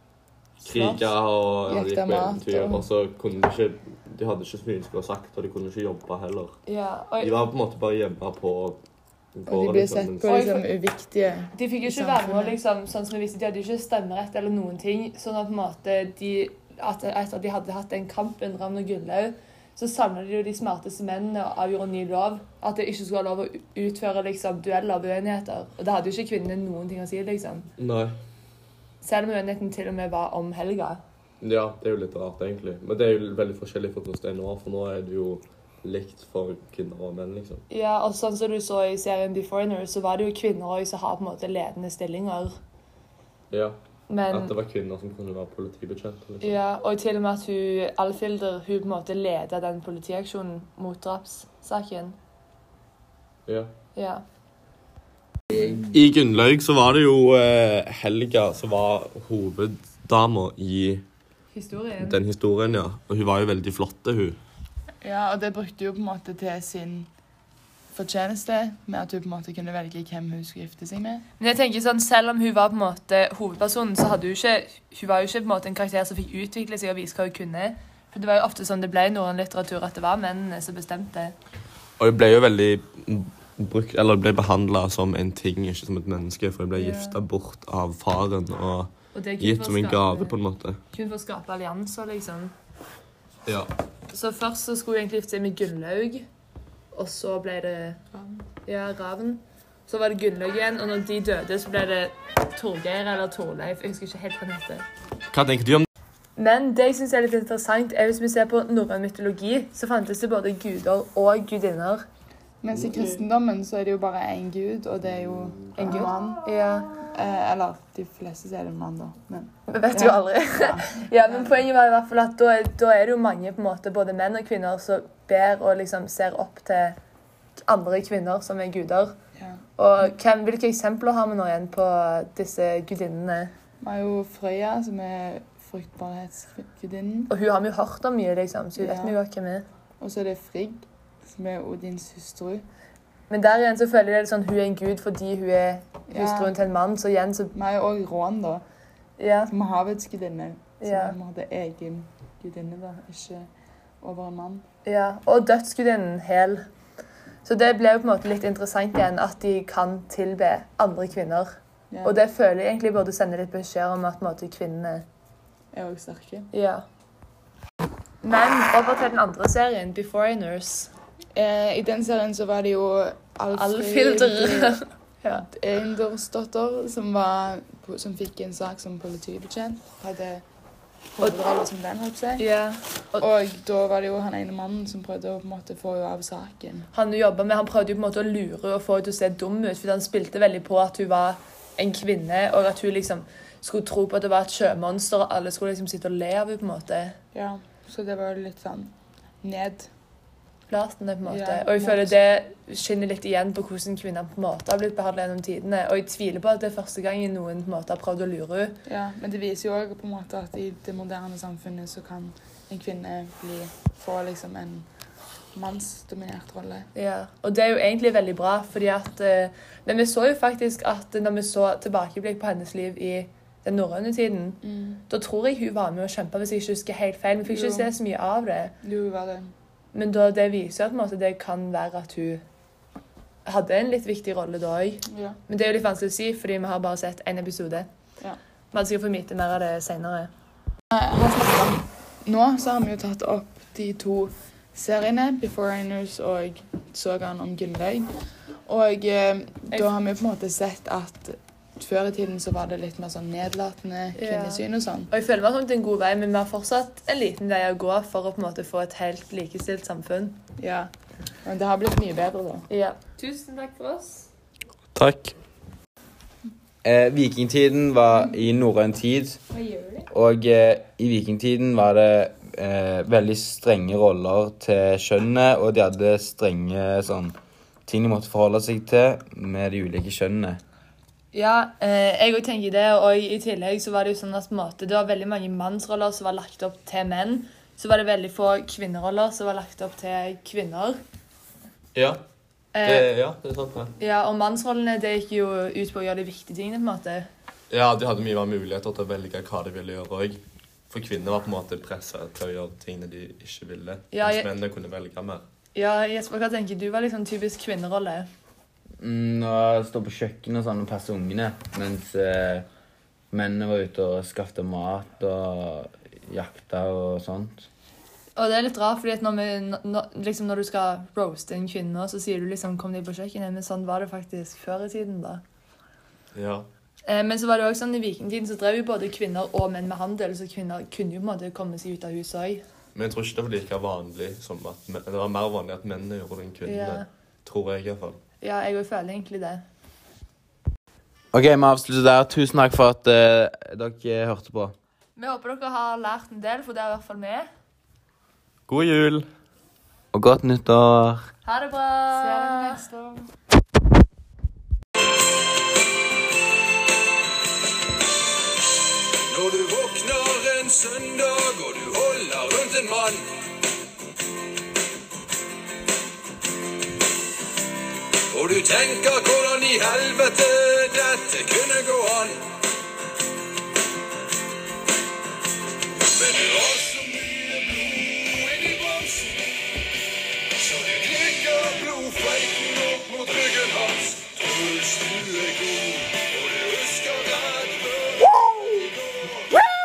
Kriga og ja, de Jakta gikk på mat, eventyr. og- Og så kunne de ikke De hadde ikke så mye de skulle ha sagt, og de kunne ikke jobbe heller. ja. De var på en måte bare hjemme på Og de ble sett på Oi, liksom uviktige. De fikk jo i ikke være med, samfunnet. liksom, sånn som vi visste, de hadde jo ikke stemmerett eller noen ting. Sånn at på en måte de, at etter at de hadde hatt den kampen, Ravn og Gullaug, så samla de jo de smarteste mennene og avgjorde en ny lov. At det ikke skulle være lov å utføre liksom, dueller og uenigheter. Og det hadde jo ikke kvinnene noen ting å si, liksom. Nei. Selv om uenigheten til og med var om helga. Ja, det er jo litt rart, egentlig. Men det er jo veldig forskjellig fra hvordan det er nå, for nå er det jo likt for kvinner og menn, liksom. Ja, og sånn som du så i serien The Foreigner, så var det jo kvinner også som har på en måte ledende stillinger. Ja. Men At det var kvinner som kunne være politibetjente. Liksom. Ja, og til og med at hun, Alfhilder hun på en måte leda den politiaksjonen mot drapssaken. Ja. Ja. I Gunnlaug så var det jo eh, Helga som var hoveddama i Historien. den historien, ja. Og hun var jo veldig flott, hun. Ja, og det brukte jo på en måte til sin fortjeneste med at hun på en måte kunne velge hvem hun skulle gifte seg med. Men jeg tenker sånn, Selv om hun var på en måte hovedpersonen, så hadde hun ikke Hun var jo ikke på en måte en karakter som fikk utvikle seg og vise hva hun kunne. For Det var jo ofte sånn det ble i norrøn litteratur at det var mennene som bestemte. Og jeg ble jo veldig brukt, eller jeg ble behandla som en ting, ikke som et menneske, for jeg ble Ja. gifta bort av faren og Og det er kun gitt for å som en skape- gave, på en måte. Kun for å skape allianser, liksom. Ja. Så først så skulle hun egentlig gifte seg med Gunnlaug, og så ble det ja, Ravn. Så var det Gunnlaug igjen, og når de døde, så ble det Torgeir eller Torleif. Jeg husker ikke helt hva han heter. Hva tenker du om Men det jeg synes er litt interessant, er hvis vi ser på norrøn mytologi, så fantes det både guder og gudinner. Mens i kristendommen så er det jo bare én gud, og det er jo en gud? mann. Ja, Eh, eller de fleste sier det er en mann, da. Men Vi vet jo Ja. aldri. ja. Ja, men Poenget var i hvert fall at da, er- da er det jo mange, på en måte, både menn og kvinner, som ber og liksom ser opp til andre kvinner som er guder. ja. Og hvem, Hvilke eksempler har vi nå igjen på disse gudinnene? Vi har jo Frøya, som er fruktbarhetsgudinnen. Og hun har vi jo hørt om mye, liksom, så hun vet Ja. vi jo hvem er. Og så er det Frigg, som er Odins hustru. Men der igjen så føler jeg det er sånn hun er en gud fordi hun er Ja. hustruen til en mann, så igjen så Vi har jo òg Rån, da, Ja. som er havets gudinne. Som Ja. er på en måte egen gudinne, da. Ikke over en mann. Ja, og dødsgudinnen Hel. Så det ble jo på en måte litt interessant igjen at de kan tilbe andre kvinner. Ja. Og det føler jeg egentlig burde sende litt beskjed om at på en måte kvinnene er òg sterke. Ja. Men over til den andre serien, 'Beforeigners'. Eh, I den serien så var det jo Alfhild Alfhild. Ja. Eindorsdotter, som, var, som fikk en sak som politibetjent. Hadde hovedrollen som den, holdt på å si. ja. Og da var det jo han ene mannen som prøvde å på en måte få henne av saken. Han du jobba med, han prøvde jo på en måte å lure henne og få henne til å se dum ut, fordi han spilte veldig på at hun var en kvinne, og at hun liksom skulle tro på at det var et sjømonster, og alle skulle liksom sitte og le av henne på en måte. Ja, så det var jo litt sånn ned. platene, på en måte. Ja, og jeg på en føler måte. det skinner litt igjen på hvordan kvinner på en måte har blitt behandlet gjennom tidene. Og jeg tviler på at det er første gangen noen på en måte har prøvd å lure henne. Ja, Men det viser jo òg på en måte at i det moderne samfunnet så kan en kvinne bli, få liksom en mannsdominert rolle. Og det er jo egentlig veldig bra, fordi at eh, Men vi så jo faktisk at når vi så tilbakeblikk på hennes liv i den norrøne tiden, Mm. da tror jeg hun var med og kjempa, hvis jeg ikke husker helt feil. Vi fikk ikke Jo. se så mye av det. Jo, var det. Men da det viser at på en måte, det kan være at hun hadde en litt viktig rolle da òg. Ja. Men det er jo litt vanskelig å si, fordi vi har bare sett én episode. Ja. Vi hadde sikkert fått vite mer av det seinere. Her snakker vi om- Nå så har vi jo tatt opp de to seriene, 'Beforeigners' og 'Sogaen om Gunnlaug'. Og eh, da har vi på en måte sett at før i tiden så var det litt mer sånn nedlatende Ja. kvinnesyn og sånn. Og jeg føler vi har kommet en god vei, men vi har fortsatt en liten vei å gå for å på en måte få et helt likestilt samfunn. Ja. Men det har blitt mye bedre, da. Ja. Tusen takk for oss. Takk. Eh, vikingtiden var i norrøn tid, og eh, i vikingtiden var det eh, veldig strenge roller til kjønnet, og de hadde strenge sånn, ting de måtte forholde seg til med de ulike kjønnene. Ja, eh, jeg òg tenker det. Og i tillegg så var det jo sånn at på en måte, det var veldig mange mannsroller som var lagt opp til menn. Så var det veldig få kvinneroller som var lagt opp til kvinner. Ja, det, Eh, ja, det er sant, det. ja, Og mannsrollene det gikk jo ut på å gjøre de viktige tingene. på en måte. Ja, de hadde mye mer muligheter til å velge hva de ville gjøre òg. For kvinner var på en måte pressa til å gjøre tingene de ikke ville. Ja, mens jeg- mennene kunne velge mer. Ja, Jesper, hva tenker du var liksom typisk kvinnerolle? Mm, å stå på kjøkkenet og sånn og passe ungene, mens eh, mennene var ute og skaffte mat og jakta og sånt. Og det er litt rart, fordi at når, vi, n- n- liksom når du skal roaste en kvinne, nå, så sier du liksom 'kom deg på kjøkkenet', men sånn var det faktisk før i tiden, da. Ja. Eh, men så var det også sånn i vikingtiden så drev jo både kvinner og menn med handel, så kvinner kunne jo på en måte komme seg ut av huset òg. Men jeg tror ikke det var like vanlig som at men- Det var mer vanlig at mennene gjorde det enn kvinnene. Ja. Tror jeg, iallfall. Ja, jeg òg føler egentlig det. Ok, vi avslutter der. Tusen takk for at eh, dere hørte på. Vi håper dere har lært en del, for det er i hvert fall vi. God jul! Og godt nyttår. Ha det bra! Ser dere neste år. Når du våkner en søndag og du holder rundt en mann Og du tenker hvordan i helvete dette kunne gå an. Men det var så mye blod inni bamsen, så du drikker blodfeiten opp mot ryggen hans. Truls, du er god.